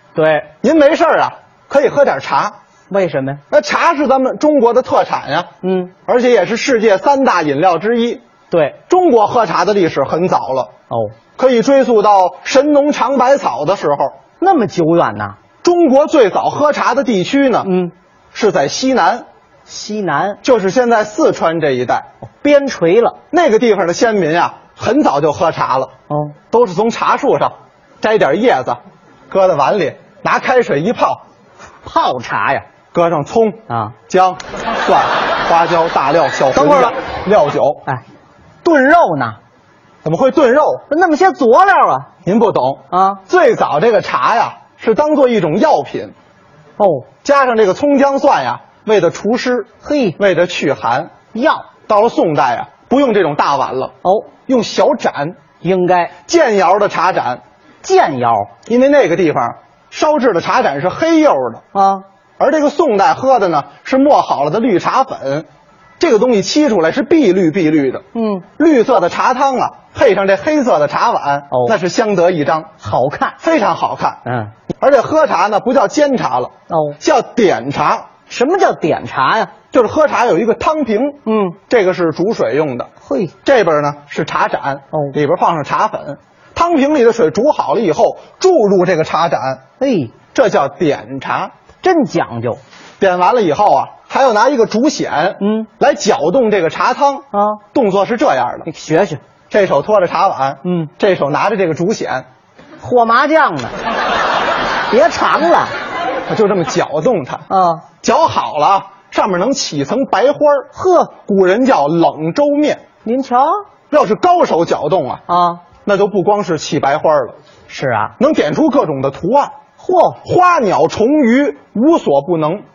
对，您没事儿啊，可以喝点茶。为什么呀？那茶是咱们中国的特产呀，嗯，而且也是世界三大饮料之一。对，中国喝茶的历史很早了。哦，可以追溯到神农尝百草的时候。那么久远呐。中国最早喝茶的地区呢，嗯，是在西南，西南就是现在四川这一带。边陲了。那个地方的先民啊，很早就喝茶了，哦，都是从茶树上摘点叶子，搁在碗里，拿开水一泡，泡茶呀。搁上葱、啊，姜、蒜、花椒、大料、小等会儿料了、料酒，哎，炖肉呢？怎么会炖肉？那么些佐料啊您不懂。啊。最早这个茶呀，是当做一种药品，哦，加上这个葱姜蒜呀，为的除湿。嘿，为着去寒。药到了宋代啊，不用这种大碗了，哦，用小盏、应该建窑的茶盏，煎药因为那个地方烧制的茶盏是黑釉的，啊。而这个宋代喝的呢是磨好了的绿茶粉，这个东西沏出来是碧绿碧绿的，嗯，绿色的茶汤啊，配上这黑色的茶碗，哦那是相得益彰，好看。非常好看。嗯，而且喝茶呢不叫煎茶了，哦，叫点茶，什么叫点茶呀？就是喝茶有一个汤瓶，嗯，这个是煮水用的。嘿，这边呢是茶盏，哦里边放上茶粉，汤瓶里的水煮好了以后注入这个茶盏，嘿，这叫点茶。真讲究点完了以后啊，还要拿一个竹筅，嗯，来搅动这个茶汤。啊！动作是这样的你，学学，这手托着茶碗，嗯，这手拿着这个竹筅，和麻将呢，别尝了就这么搅动它。啊！搅好了啊，上面能起层白花儿呵，古人叫冷粥面。您瞧要是高手搅动啊，啊，那就不光是起白花儿了，是啊，能点出各种的图案。嚯，花鸟虫鱼无所不能。